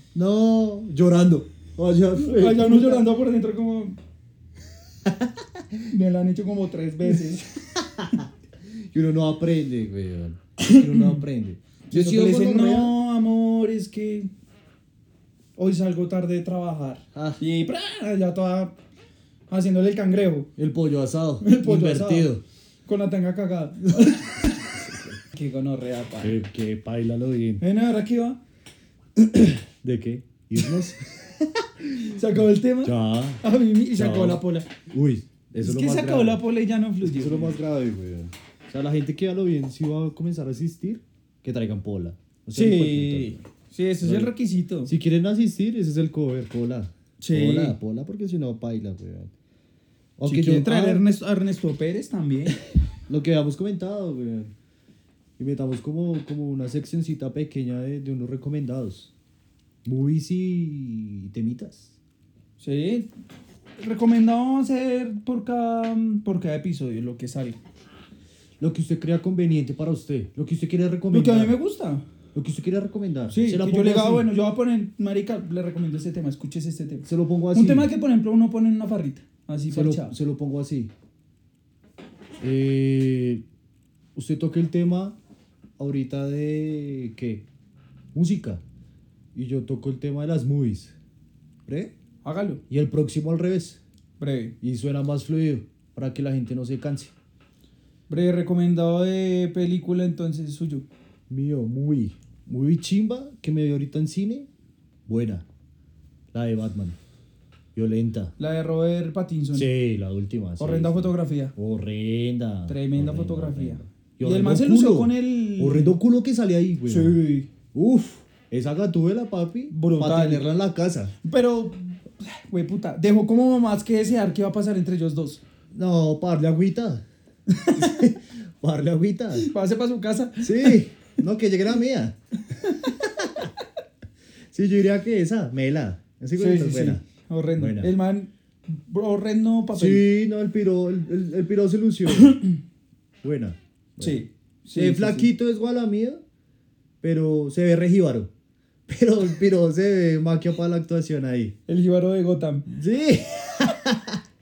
No, llorando. Allá, allá uno llorando por dentro como... Me la han hecho como tres veces. Y uno no aprende, güey. uno no aprende. Yo he Eso que sido le dicen, gonorrea. no, amor, es que hoy salgo tarde de trabajar. Ah. Y ¡pra! ya toda haciéndole el cangrejo. El pollo asado. El pollo Invertido. asado. Con la tanga cagada. Qué gonorrea, pa. Qué, qué paila lo bien. Bueno, ahora aquí va. ¿De qué? ¿Irnos? Se acabó el tema. ya. A mí mi- y se Chao. acabó la pola. Uy, Es eso es lo que más se acabó grave. la pola y ya no Es que fluyó. eso es lo más grave, güey. O sea, la gente que a lo bien sí va a comenzar a asistir, que traigan pola. O sea, hijo de Sí, puta, sí, eso es No el le- requisito. güey. Si quieren asistir, ese es el cover, pola. Sí. Pola, pola, porque si no, paila, güey. Si Aunque yo- quieren traer a ah, Ernesto, a Ernesto Pérez también. Lo que habíamos comentado, güey. Y metamos como, como una seccioncita pequeña de, de unos recomendados. Movies y temitas. Sí. Recomendado hacer por cada, por cada episodio lo que sale. Lo que usted crea conveniente para usted. Lo que usted quiere Lo que a recomendar. mí me gusta. Lo que usted quiere recomendar. Sí, Se la que yo pongo le digo, así. "Ah, bueno, yo voy a poner, marica, le recomiendo este tema, escuches este tema. Se lo pongo así. Un tema que, por ejemplo, uno pone en una farrita, así se lo, parchado. se lo pongo así. Eh, usted toca el tema ahorita de qué? Música. Y yo toco el tema de las movies. ¿Pre? Hágalo, Y el próximo al revés. breve. Y suena más fluido para que la gente no se canse. Breve, recomendado de película, entonces, suyo. Mío, muy, muy chimba que me vi ahorita en cine. Buena. La de Batman. Violenta. La de Robert Pattinson. Sí, la última. sí. Horrenda fotografía. Horrenda. Tremenda Horrenda, fotografía. horrenda. Y el horrendo man se lució culo. con el- Horrendo culo que sale ahí, güey. Sí. Uf, esa gatúbela, papi. Brutal. Para tenerla en la casa. Pero, güey, puta, dejó como más que desear qué va a pasar entre ellos dos. No, parle agüita. parle agüita. Pase para su casa. Sí, no, que llegue la mía. sí, yo diría que esa, mela. Así Sí, que sí, buena. sí. Horrendo. Buena. El man, horrendo papel. Sí, no, el piro, el, el, el piro se lució. buena. Sí. Sí, Eh, flaquito es igual a mía, pero se ve regíbaro. Pero el piro se ve maquia para la actuación ahí. El jíbaro de Gotham. Sí,